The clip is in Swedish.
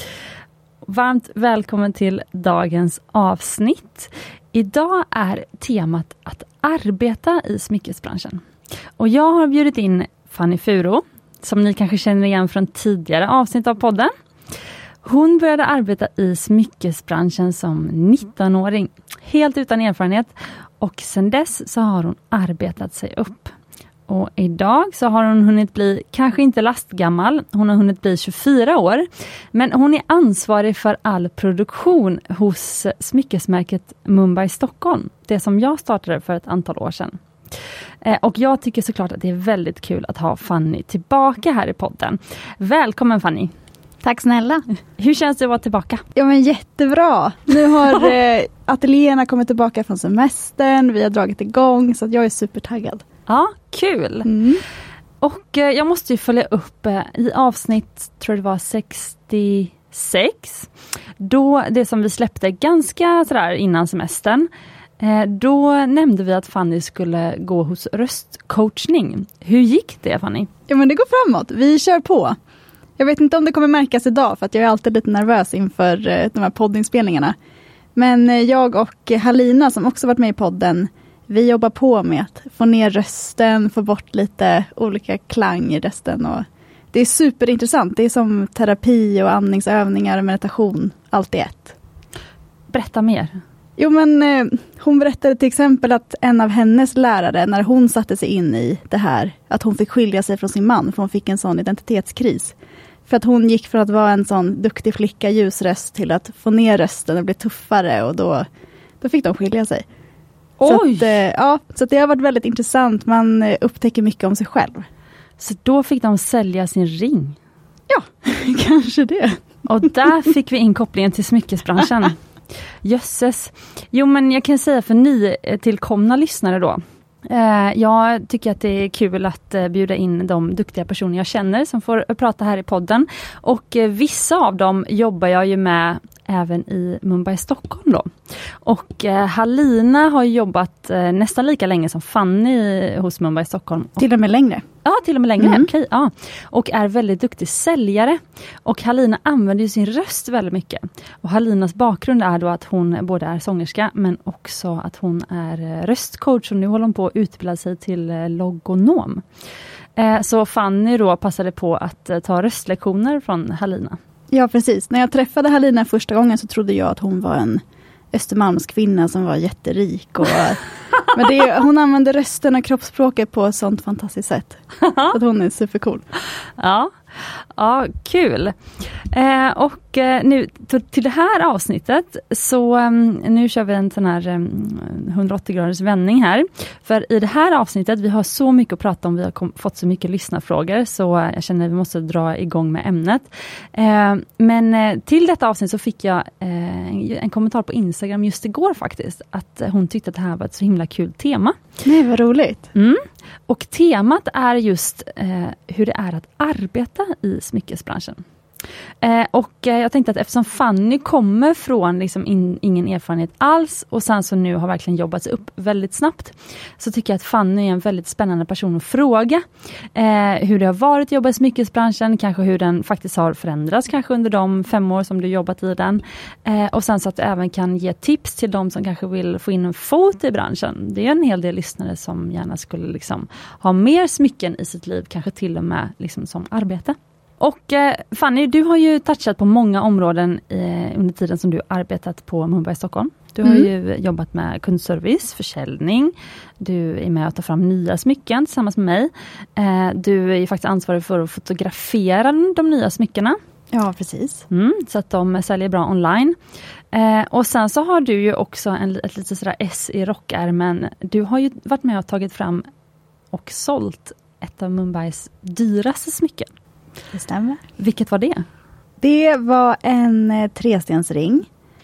Varmt välkommen till dagens avsnitt. Idag är temat att arbeta i smyckesbranschen. Och jag har bjudit in Fanny Furo, som ni kanske känner igen från tidigare avsnitt av podden. Hon började arbeta i smyckesbranschen som 19-åring, helt utan erfarenhet och sedan dess så har hon arbetat sig upp. Och idag så har hon hunnit bli, kanske inte lastgammal, hon har hunnit bli 24 år. Men hon är ansvarig för all produktion hos smyckesmärket Mumbai Stockholm. Det som jag startade för ett antal år sedan. Eh, och jag tycker såklart att det är väldigt kul att ha Fanny tillbaka här i podden. Välkommen Fanny! Tack snälla! Hur känns det att vara tillbaka? Ja men jättebra! Nu har eh, ateljéerna kommit tillbaka från semestern, vi har dragit igång så jag är supertaggad. Ja, kul! Mm. Och eh, jag måste ju följa upp eh, i avsnitt, tror det var 66, då det som vi släppte ganska sådär innan semestern, eh, då nämnde vi att Fanny skulle gå hos röstcoachning. Hur gick det Fanny? Ja men det går framåt, vi kör på. Jag vet inte om det kommer märkas idag, för att jag är alltid lite nervös inför eh, de här poddinspelningarna. Men eh, jag och Halina, som också varit med i podden, vi jobbar på med att få ner rösten, få bort lite olika klang i rösten. Och det är superintressant. Det är som terapi och andningsövningar och meditation, allt i ett. Berätta mer. Jo men eh, hon berättade till exempel att en av hennes lärare, när hon satte sig in i det här, att hon fick skilja sig från sin man, för hon fick en sån identitetskris. För att hon gick från att vara en sån duktig flicka, ljusröst, till att få ner rösten och bli tuffare och då, då fick de skilja sig. Oj! Så, att, eh, ja, så det har varit väldigt intressant, man eh, upptäcker mycket om sig själv. Så då fick de sälja sin ring? Ja, kanske det. Och där fick vi in kopplingen till smyckesbranschen. Jösses! Jo men jag kan säga för nytillkomna lyssnare då, eh, jag tycker att det är kul att eh, bjuda in de duktiga personer jag känner som får prata här i podden. Och eh, vissa av dem jobbar jag ju med även i Mumbai Stockholm. Då. Och Halina har jobbat nästan lika länge som Fanny hos Mumbai Stockholm. Till och med längre. Ja, till och med längre. Mm. Okej, ja. Och är väldigt duktig säljare. Och Halina använder sin röst väldigt mycket. Och Halinas bakgrund är då att hon både är sångerska men också att hon är röstcoach och nu håller hon på att utbilda sig till eh, logonom. Eh, så Fanny då passade på att eh, ta röstlektioner från Halina. Ja precis, när jag träffade Halina första gången så trodde jag att hon var en Östermalmskvinna som var jätterik. Och, men det, hon använder rösten och kroppsspråket på ett sånt fantastiskt sätt. Att hon är supercool. Ja, Ja, kul! Eh, och eh, nu till det här avsnittet, så um, nu kör vi en sån här mm, um, 180 graders vändning här. För i det här avsnittet, vi har så mycket att prata om, vi har kom, fått så mycket lyssnarfrågor, så uh, jag känner att vi måste dra igång med ämnet. Eh, men uh, till detta avsnitt så fick jag uh, en kommentar på Instagram just igår faktiskt, att hon tyckte att det här var ett så himla kul tema. Nej, vad roligt! Mm. Och temat är just eh, hur det är att arbeta i smyckesbranschen. Eh, och eh, jag tänkte att eftersom Fanny kommer från liksom in, ingen erfarenhet alls och sen så nu har verkligen jobbats upp väldigt snabbt. Så tycker jag att Fanny är en väldigt spännande person att fråga. Eh, hur det har varit att jobba i smyckesbranschen, kanske hur den faktiskt har förändrats kanske under de fem år som du jobbat i den. Eh, och sen så att du även kan ge tips till de som kanske vill få in en fot i branschen. Det är en hel del lyssnare som gärna skulle liksom ha mer smycken i sitt liv, kanske till och med liksom som arbete. Och eh, Fanny, du har ju touchat på många områden eh, under tiden som du arbetat på Mumbai Stockholm. Du har mm. ju jobbat med kundservice, försäljning, du är med och tar fram nya smycken tillsammans med mig. Eh, du är faktiskt ansvarig för att fotografera de nya smyckena. Ja, precis. Mm, så att de säljer bra online. Eh, och sen så har du ju också en, ett litet sådär S i rockärmen. Du har ju varit med och tagit fram och sålt ett av Mumbais dyraste smycken. Det stämmer. Vilket var det? Det var en eh, trestensring